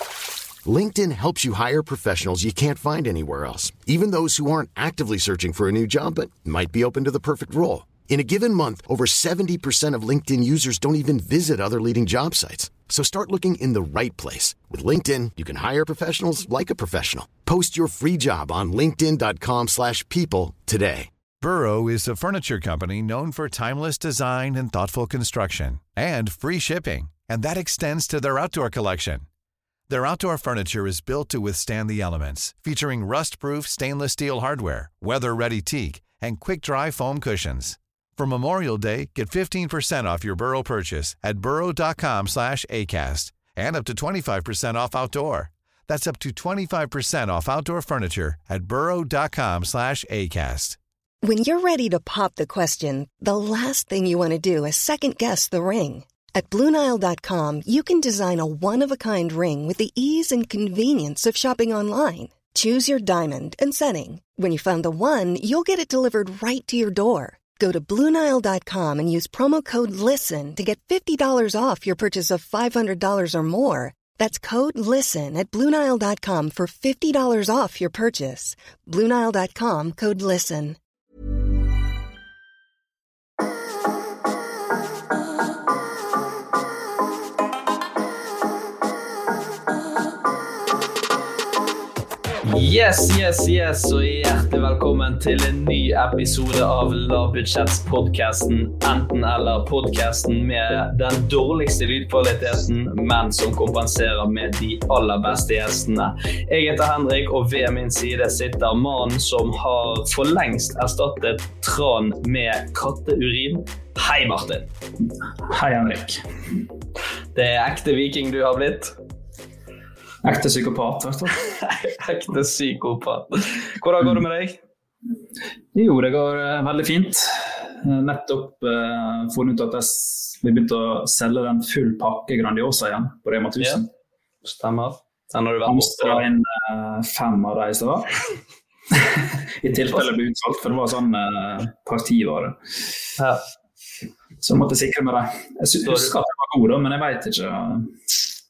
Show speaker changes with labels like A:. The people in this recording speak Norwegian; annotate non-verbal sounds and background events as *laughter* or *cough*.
A: LinkedIn helps you hire professionals you can't find anywhere else, even those who aren't actively searching for a new job but might be open to the perfect role. In a given month, over 70% of LinkedIn users don't even visit other leading job sites. So start looking in the right place. With LinkedIn, you can hire professionals like a professional. Post your free job on linkedin.com slash people today.
B: Burrow is a furniture company known for timeless design and thoughtful construction and free shipping, and that extends to their outdoor collection. Their outdoor furniture is built to withstand the elements, featuring rust-proof stainless steel hardware, weather-ready teak, and quick-dry foam cushions. For Memorial Day, get 15% off your Burrow purchase at burrow.com slash ACAST and up to 25% off outdoor. That's up to 25% off outdoor furniture at burrow.com slash ACAST.
C: When you're ready to pop the question, the last thing you want to do is second guess the ring. At Bluenile.com, you can design a one of a kind ring with the ease and convenience of shopping online. Choose your diamond and setting. When you find the one, you'll get it delivered right to your door. Go to Bluenile.com and use promo code LISTEN to get $50 off your purchase of $500 or more. That's code LISTEN at Bluenile.com for $50 off your purchase. Bluenile.com code LISTEN.
D: Yes, yes, yes, og hjertelig velkommen til en ny episode av Lavbudsjettspodkasten Enten-eller. Podkasten med den dårligste lydkvaliteten, men som kompenserer med de aller beste gjestene. Jeg heter Henrik, og ved min side sitter mannen som har for lengst erstattet tran med katteurin. Hei, Martin.
E: Hei, Henrik.
D: Det er ekte viking du har blitt.
E: Ekte psykopat, vet du. *laughs*
D: Ekte psykopat. Hvordan går det med deg?
E: Jo, det går eh, veldig fint. Eh, Nettopp uh, funnet ut at jeg, vi begynte å selge den full pakke Grandiosa igjen på Rema 1000.
D: Stemmer. Den har du vært borte.
E: inn uh, fem av de som var. *laughs* I tilfelle det ble utsolgt, for det var sånn uh, partivare.
D: Ja.
E: Så jeg måtte sikre meg det. Jeg husker at den var god, da, men jeg veit ikke.